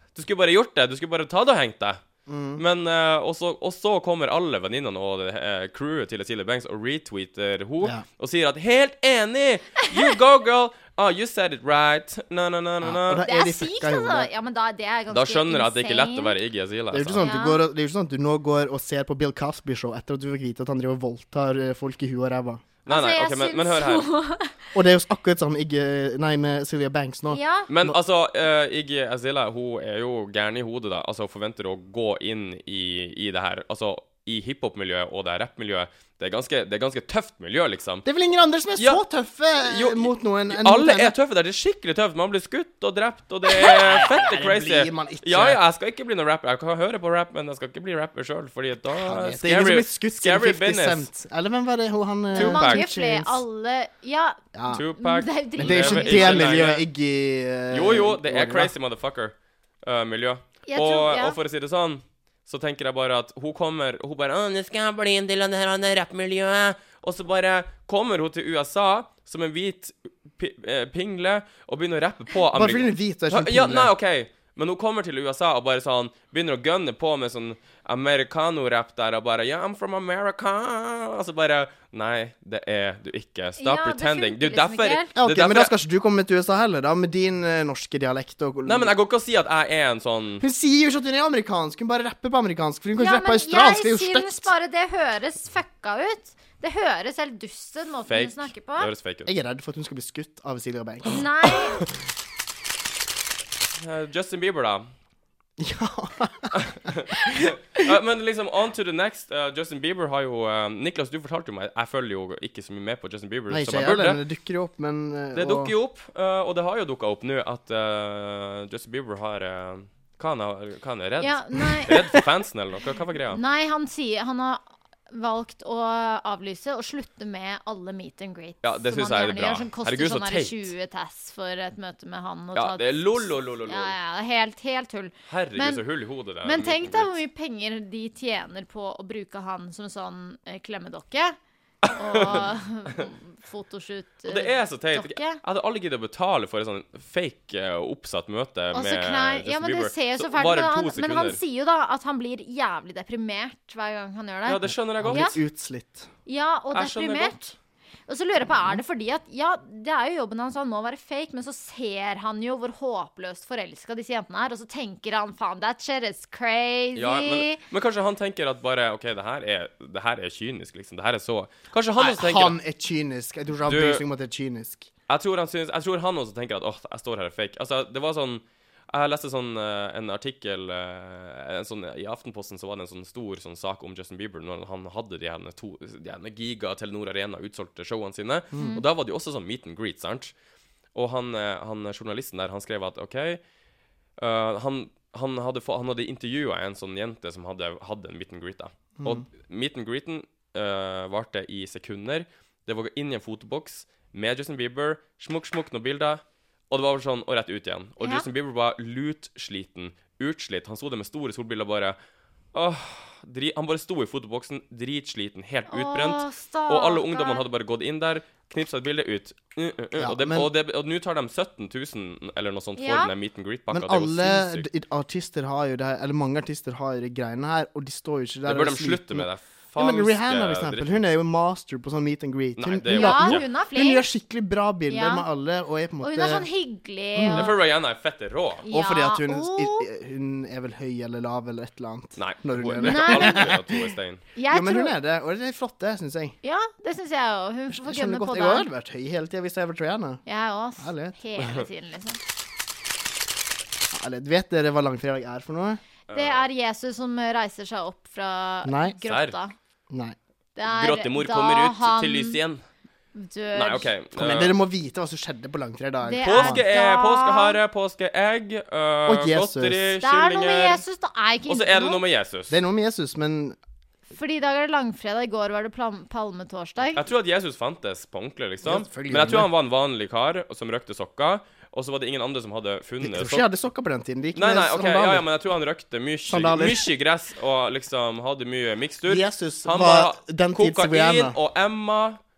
du skulle bare gjort det. Du skulle bare ta det og hengt deg. Mm. Men eh, og så- og så kommer alle venninnene og det, eh, crewet til Azealia Banks og retweeter hun Ja. og sier at helt enig! You go, girl! Ah, you said it right. Na, na, na, na, na. Ja, og da- Det Er er de sykt, fucka i altså. hodet? Ja, men da, det er ganske Da skjønner jeg at det ikke er lett å insane. være Iggy Azealia. Det er jo ikke Altså. sånn at du, Ja. går og, det er jo ikke sånn at du nå går og ser på Bill Cosby-show etter at du fikk vite at han driver og voldtar eh, folk i huet og ræva. Nei, nei, Altså, ok, jeg men, men syns hør her. så- Og det er jo akkurat sånn med Iggy, nei, med Sylvia Banks nå. Ja. Men altså, eh, Iggy Azilla, hun er jo gæren i hodet, da. Altså, hun forventer å gå inn i, i det her. Altså, i hiphop-miljøet og det her rappmiljøet. Det er ganske, det er ganske tøft miljø, liksom. Det er vel ingen andre som er Ja. så tøffe eh, Jo, mot noen enn Alle mot er henne. tøffe der. Det er skikkelig tøft. Man blir skutt og drept, og det er fette det crazy. blir man ikke. Ja, ja, jeg skal ikke bli noen rapper. Jeg kan høre på rap, men jeg skal ikke bli rapper sjøl, fordi at da Det er ingen som blir skutt siden 50 Cent. Eller hvem var det hun han eh, Tupac. Mange Two flere. Chainz. Alle Ja. Ja. Tupac. Det er jo dritbra. Men det er jo Lever ikke det lenger. miljøet Iggy eh, Jo, jo, det er går i, da. crazy motherfucker eh, miljø. Jeg og, tror- ja. og for å si det sånn, så tenker jeg bare at hun kommer Hun bare «Å, 'Nå skal jeg bli en del av det her andre rappmiljøet'. Og så bare kommer hun til USA som en hvit pi- eh, pingle og begynner å rappe på Bare fordi hun er hvit, så er hun ikke ja, pingle. nei, OK. Men hun kommer til USA og bare sånn begynner å gønne på med sånn americano-rapp der og bare Yeah, I'm from America. Og så bare Nei, det er du ikke. Stop Ja, det pretending. Det er funker jo liksom derfor, ikke helt. Ja, ok, det er Men da derfor skal ikke du komme til USA heller, da, med din eh, norske dialekt og Nei, men jeg går ikke og sier at jeg er en sånn Hun sier jo ikke at hun er amerikansk, hun bare rapper på amerikansk. For hun kan Ja, ikke rappe men australsk, det er jeg jo syns stygt. bare det høres fucka ut. Det høres helt dust ut, måten Fake. hun snakker Det på. høres fake ut. Jeg er redd for at hun skal bli skutt av Silja Banks. Nei, Eh, Justin Bieber, da. Ja. Eh, men liksom, on to the next. eh, Justin Bieber har jo eh, Niklas, du fortalte jo meg Jeg følger jo ikke så mye med på Justin Bieber. Nei, som jeg ikke jeg heller, burde. men det dukker jo opp, men eh, Det og- dukker jo opp, eh, og det har jo dukka opp nå, at eh, Justin Bieber har eh, Hva han har- hva han er redd? ja, nei. Redd for fansen, eller noe? Hva var greia? Nei, han sier Han har valgt å avlyse og slutte med alle meet and greets. Ja, det som synes han jeg er gjerne bra. gjør, Som koster Herregud, så sånn der teit. 20 tass for et møte med han. Og Ja, ta- det er lol, lol, lol, lol. Ja, ja, det er helt, helt tull. Herregud, Men- så hull i hodet det er. Men tenk deg hvor mye penger de tjener på å bruke han som sånn eh, klemmedokke. Og eh, fotoshoot-dokke. Og det er så teit. Jeg hadde aldri giddet å betale for et sånn fake eh, oppsatt møte Og med så knær, Justin ja, men Bieber. det ser jo så fælt ut, varer men, to han- men han sekunder. sier jo da at han blir jævlig deprimert hver gang han gjør det. Ja, det skjønner jeg Han godt. Ja. blir utslitt. Ja, og Jeg skjønner deprimert. Og så lurer jeg på, er det fordi at Ja, det er jo jobben hans, han må være fake, men så ser han jo hvor håpløst forelska disse jentene er, og så tenker han faen, that shit is crazy. Ja, men, men kanskje han tenker at bare OK, det her er, det her er kynisk, liksom. Det her er så Kanskje han Nei, også tenker han er kynisk. Jeg tror ikke han Du- bryr seg om at det er kynisk. jeg, tror han synes, jeg tror han også tenker at åh, jeg står her og er fake. Altså, det var sånn jeg leste sånn, eh, en artikkel eh, en sånn, I Aftenposten så var det en sånn stor sånn, sak om Justin Bieber når han hadde de her to de her giga Telenor Arena utsolgte showene sine. Mm. Og da var det jo også sånn meet and greet, sant? Og han, eh, han journalisten der, han skrev at OK Eh, han, han hadde, få- han hadde intervjua en sånn jente som hadde hatt en meet and greet. Da. Mm. Og meet and greeten eh, varte i sekunder. Det var inn i en fotoboks. med Justin Bieber. Smukk, smukk noen bilder. Og det var bare sånn, og rett ut igjen. Og Ja. Justin Bieber var lutsliten. Utslitt. Han sto der med store solbriller og bare Åh, dri, Han bare sto i fotoboksen, dritsliten, helt utbrent. og alle ungdommene hadde bare gått inn der, knipsa et bilde ut. Mm, mm, mm. Ja, og det- men- og det- og nå tar de 17 000 eller noe sånt for Ja. den der meet and greet-pakka. Men Det er jo alle sinnssykt. d- artister har jo det her, eller mange artister har jo de greiene her, og de står jo ikke der Det bør og de slutte med. Det Ja, men falske Rihanna, for eksempel, dritten. hun er jo master på sånn meet and greet. Nei, Hun, det er jo- hun, Ja, la- hun er hun gjør flink. skikkelig bra bilder Ja. med alle, og er på Og en måte hun er sånn Det hyggelig. er Og, for Rihanna er fett rå. Mm. Og fordi at hun, og- i- i- hun er vel høy eller lav eller et eller annet. Nei, Når hun hun er det det. er alltid at hun er stein. Jeg Ja, men hun tror- er det, og det er flott, det, syns jeg. Ja, det syns jeg òg. Hun får Jeg gønne skjønner på godt, Jeg hadde det. vært høy hele tida hvis jeg var Rihanna. Jeg Ærlig. òg. Hele tiden, liksom. Eller, vet dere hva langfredag er for noe? Det Eh. er Jesus som reiser seg opp fra Nei. grotta. Nei. Det er Grottemor da kommer ut han til lyset igjen. Dør. Nei, OK. Kom igjen, eh, dere må vite hva som skjedde på langfredag. Det påske er da- påskehare, påskeegg, uh, Og Jesus. godteri, Det er noe med kyllinger Jesus. Det er ikke Og så innenfor er det noe med Jesus. Det er noe med Jesus, men Fordi i dag er det langfredag, i går var det plam- palmetorsdag. Jeg tror at Jesus fantes på ordentlig, liksom. Ja, selvfølgelig Men jeg tror gjorde han var en vanlig kar som røkte sokker, og så var det ingen andre som hadde jeg funnet tror sokker. ikke jeg hadde sokker på den tiden. De gikk Nei, med nei, ok, sandaler. ja, ja, men jeg tror han røkte mye, Sandaler. mye gress og liksom hadde mye mikstur. Jesus han var var den tids kokain Rihanna. og Emma,